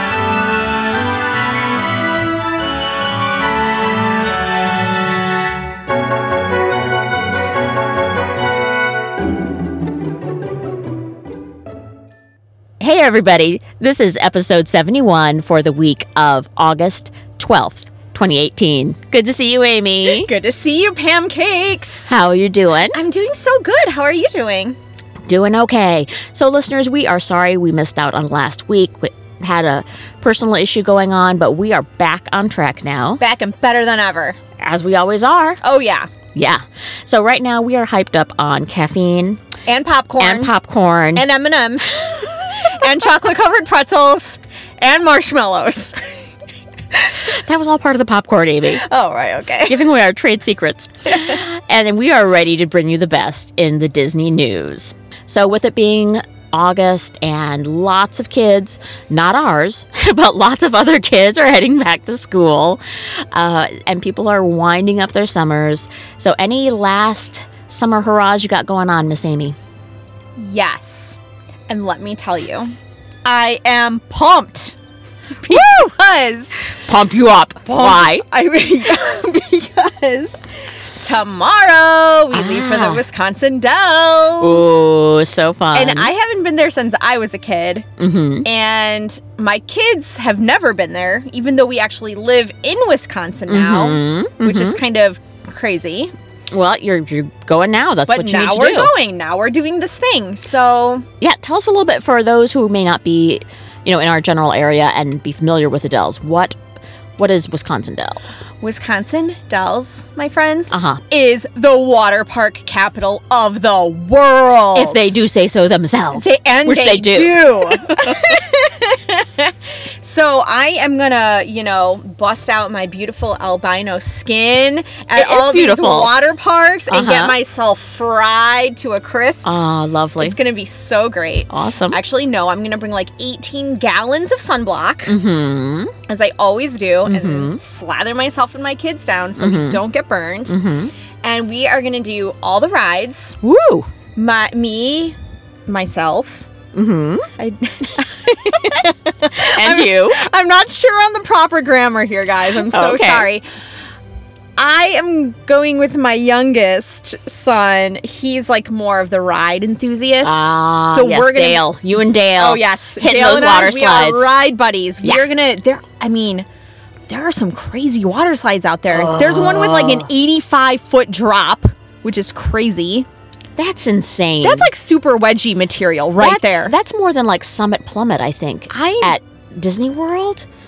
Hey, everybody. This is episode 71 for the week of August 12th, 2018. Good to see you, Amy. Good to see you, Pam Cakes. How are you doing? I'm doing so good. How are you doing? Doing okay. So, listeners, we are sorry we missed out on last week. We had a personal issue going on, but we are back on track now, Back and better than ever. as we always are. Oh, yeah. Yeah. So, right now, we are hyped up on caffeine And popcorn. and popcorn. And M&Ms. and chocolate-covered pretzels. And marshmallows. that was all part of the popcorn, Amy. oh, right. Okay. giving away our trade secrets. and then we are ready to bring you the best in the Disney news. So, with it being August and lots of kids, not ours, but lots of other kids are heading back to school uh, and people are winding up their summers. So, any last summer hurrahs you got going on, Miss Amy? Yes. And let me tell you, I am pumped. Because... Pump you up. Why? I mean, because... Tomorrow we leave for the Ah. Wisconsin Dells. Oh, so fun. And I haven't been there since I was a kid. Mhm. And my kids have never been there, even though we actually live in Wisconsin now, Mhm, which is kind of crazy. Well, you're, you're going now. That's But what you now need to we're do. going. Now we're doing this thing. So, Yeah, tell us a little bit for those who may not be, you know, in our general area and be familiar with the Dells. What what is Wisconsin Dells? Wisconsin Dells, my friends, Uh-huh. is the water park capital of the world. If they do say so themselves. They, and which they, do. do. so I am gonna, you know, bust out my beautiful albino skin at It is all beautiful. these water parks and Uh-huh. get myself fried to a crisp. Oh, lovely. It's gonna be so great. awesome. Actually, no, I'm gonna bring like 18 gallons of sunblock, Mhm. as I always do, Mhm. and slather myself and my kids down so we Mhm. don't get burned. Mhm. And we are gonna do all the rides. Woo. My, me, myself. Mhm. I, And I'm- you. I'm not sure on the proper grammar here, guys. I'm so Okay. sorry. I am going with my youngest son. He's like more of the ride enthusiast. Ah, so yes, we're gonna. Dale, you and Dale. Oh yes, Hitting Dale those and water I, slides. We are ride buddies. Yeah. We are gonna. There. I mean, there are some crazy water slides out there. There's one with like an Oh. 85 foot drop, which is crazy. That's insane. That's like super wedgie material right Mm. That's- there. That's more than like Summit Plummet, I think. I at Disney World?